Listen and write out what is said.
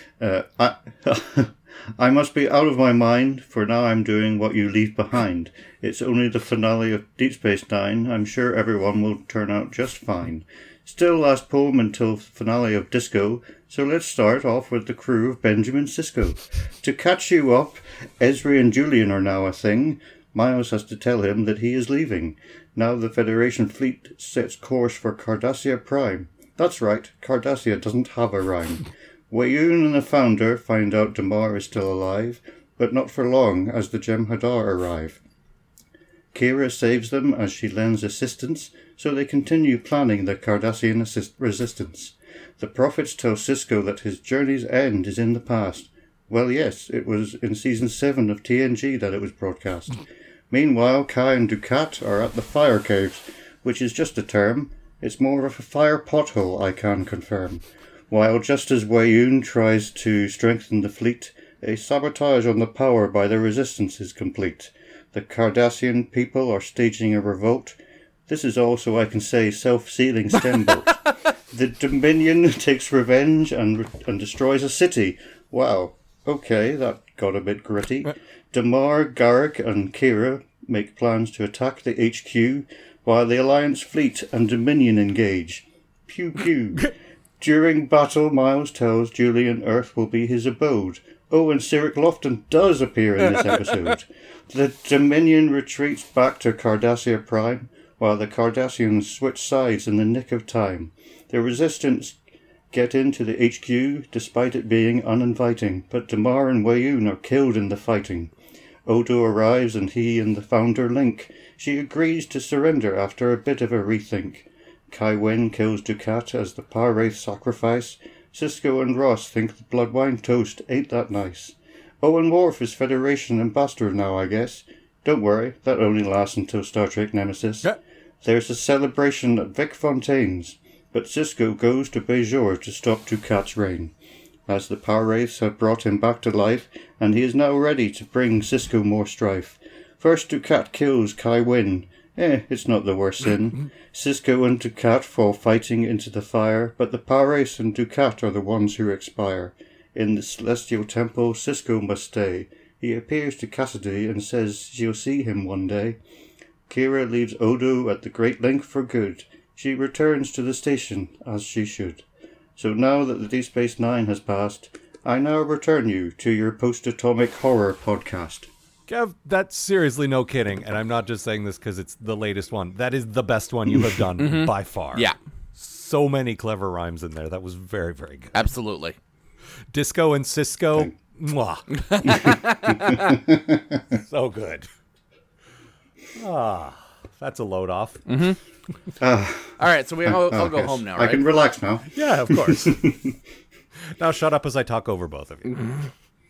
Uh, I, I must be out of my mind, for now I'm doing what you leave behind. It's only the finale of Deep Space Nine. I'm sure everyone will turn out just fine. Still last poem until finale of Disco, so let's start off with the crew of Benjamin Cisco. To catch you up, Ezri and Julian are now a thing. Miles has to tell him that he is leaving. Now the Federation fleet sets course for Cardassia Prime. That's right, Cardassia doesn't have a rhyme. Wayoon and the founder find out Damar is still alive, but not for long as the Jem'Hadar arrive. Kira saves them as she lends assistance, so they continue planning the Cardassian assist- resistance. The prophets tell Cisco that his journey's end is in the past. Well, yes, it was in season 7 of TNG that it was broadcast. Meanwhile, Kai and Ducat are at the fire caves, which is just a term. It's more of a fire pothole, I can confirm. While just as Wayoon tries to strengthen the fleet, a sabotage on the power by the resistance is complete. The Cardassian people are staging a revolt. This is also, I can say, self-sealing stem bolt. the Dominion takes revenge and and destroys a city. Wow. Okay, that got a bit gritty. Damar, Garrick, and Kira make plans to attack the HQ, while the Alliance fleet and Dominion engage. Pew pew. During battle, Miles tells Julian Earth will be his abode. Oh, and Cyric Lofton does appear in this episode. the Dominion retreats back to Cardassia Prime, while the Cardassians switch sides in the nick of time. The Resistance get into the HQ despite it being uninviting, but Damar and Wayoon are killed in the fighting. Odo arrives and he and the founder link. She agrees to surrender after a bit of a rethink. Kai Wen kills Ducat as the Parwraith sacrifice. Cisco and Ross think the blood wine toast ain't that nice. Owen Worf is Federation ambassador now, I guess. Don't worry, that only lasts until Star Trek Nemesis. Yeah. There's a celebration at Vic Fontaine's, but Cisco goes to Bejor to stop Ducat's reign, as the Power Wraiths have brought him back to life, and he is now ready to bring Cisco more strife. First Ducat kills Kai Wynn. Eh, it's not the worst sin. Cisco and Ducat fall fighting into the fire, but the Pares and Ducat are the ones who expire. In the celestial temple, Cisco must stay. He appears to Cassidy and says she'll see him one day. Kira leaves Odo at the Great Link for good. She returns to the station as she should. So now that the Deep Space Nine has passed, I now return you to your post atomic horror podcast. Kev, that's seriously no kidding. And I'm not just saying this because it's the latest one. That is the best one you have done by far. Mm-hmm. Yeah. So many clever rhymes in there. That was very, very good. Absolutely. Disco and Cisco. Mwah. so good. Ah, that's a load off. All right, so we I'll, I'll go Yes, home now, I right? can relax now. Yeah, of course. now shut up as I talk over both of you.